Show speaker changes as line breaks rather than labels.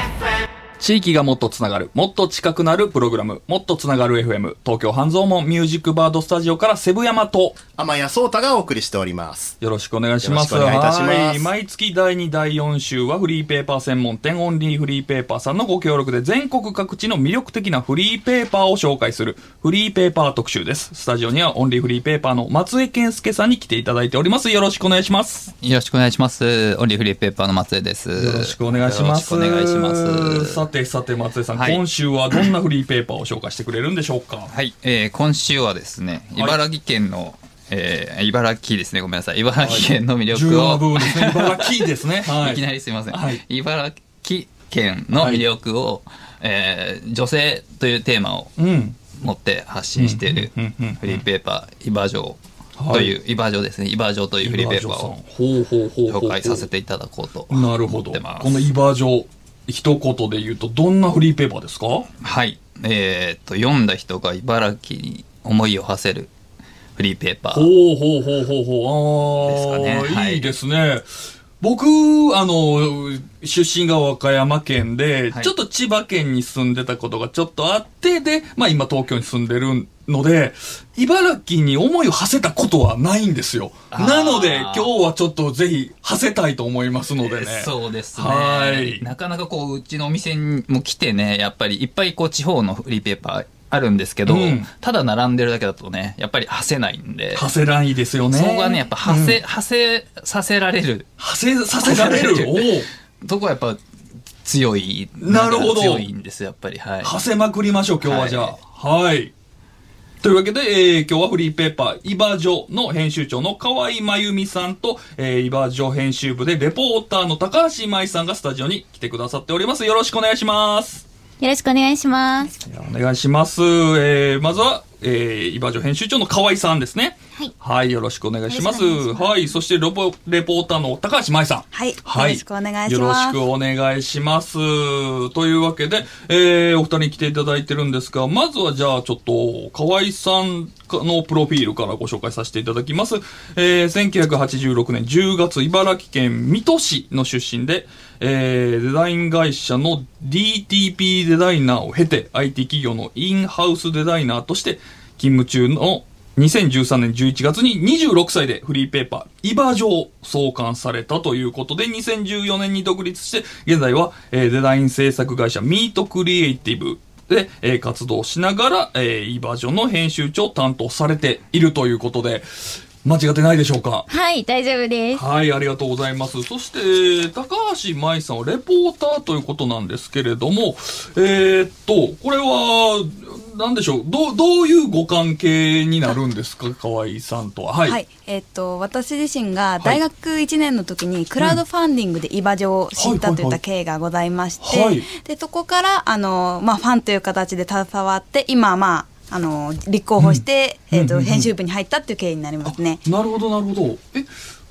地域がもっとつながる、もっと近くなるプログラム、もっとつながる FM、東京半蔵門ミュージックバードスタジオからセブ山と、
天谷聡太がお送りしております。
よろしくお願いします。
よろしくお願いいたします
はい毎月第2、第4週はフリーペーパー専門店オンリーフリーペーパーさんのご協力で全国各地の魅力的なフリーペーパーを紹介するフリーペーパー特集です。スタジオにはオンリーフリーペーパーの松江健介さんに来ていただいております。よろしくお願いします。
よろしくお願いします。オンリーフリーペーパーの松江です。
よろしくお願いします。
よろしくお願いします。
さてさて松江さん、
はい
今週はどんなフリーペーパーを紹介してくれるんでしょうか？
はい、えー今週はですね、
はい
茨城県の、えー茨城ですね、ごめんなさい。茨城県の魅
重要な
力を、
部分ですね。茨城ですね。はい。
いきなりすいません。
はい
茨城県の魅力を、えー女性というテーマを
うん。
持って発信している
うんうんうんうん
フリーペーパー、イバジョ
はい
という、イバジョですね、イバジョというフリーペーパーを
ほうほうほうほう
紹介させていただこうと
なるほど。
思ってます。
このイバージョ、一言で言うと、どんなフリーペーパーですか？
はい。えーっと、読んだ人が茨城に思いを馳せるフリーペーパ
ほう
ー。
ほうほうほうほう。ああ、
ですかねはい
いいですね。僕、あの、出身が和歌山県で、
はい
ちょっと千葉県に住んでたことがちょっとあって、で、まあ今東京に住んでるので、茨城に思いを馳せたことはないんですよ。なので、今日はちょっとぜひ馳せたいと思いますのでね。
えーそうですね。
はい
なかなかこう、うちのお店にも来てね、やっぱりいっぱいこう、地方のフリーペーパーあるんですけど、
うん
ただ並んでるだけだとね、やっぱり馳せないんで、
馳せないですよね。
そこがね、やっぱ馳せ、
うん
馳せさせられる
馳せさせられる？おお。
とこはやっぱ強い。
なるほど
強いんですよ、やっぱり。はい。
馳せまくりましょう、今日はじゃあ。はい。というわけで、えー今日はフリーペーパー、イバジョの編集長の河合真由美さんと、えー、イバジョ編集部でレポーターの高橋舞さんがスタジオに来てくださっております。よろしくお願いします。
よろしくお願いします。
お願いします。えー、まずは、えー、イバジョ編集長の河合さんですね。
はい。
はい、よろしくお願いします。はい、そしてレポ、レポーターの高橋舞さん。
はいよろしくお願いします
よろしくお願いします。というわけで、えー、お二人に来ていただいてるんですが、まずはじゃあちょっと、河合さんのプロフィールからご紹介させていただきます。えー、1986年10月、茨城県水戸市の出身で、えー、デザイン会社の DTP デザイナーを経て、IT 企業のインハウスデザイナーとして勤務中の2013年11月に26歳でフリーペーパー、イバージョを創刊されたということで、2014年に独立して、現在は、えーデザイン制作会社ミートクリエイティブで、えー活動しながら、えーイバージョの編集長を担当されているということで、間違ってないでしょうか？
はい、大丈夫です。
はい、ありがとうございます。そして、高橋舞さんはレポーターということなんですけれども、えーっと、これは、なんでしょう、どう、どういうご関係になるんですか、河合さんとは。はい。
はい、えっと私自身が大学1年の時にクラウドファンディングでイバジョを知ったといった経緯がございまして、
はい
でそこからあの、まあ、ファンという形で携わって今まああの立候補して、えっと
うんうんうん。
編集部に入ったっていう経緯になりますね。
なるほど、なるほど。え、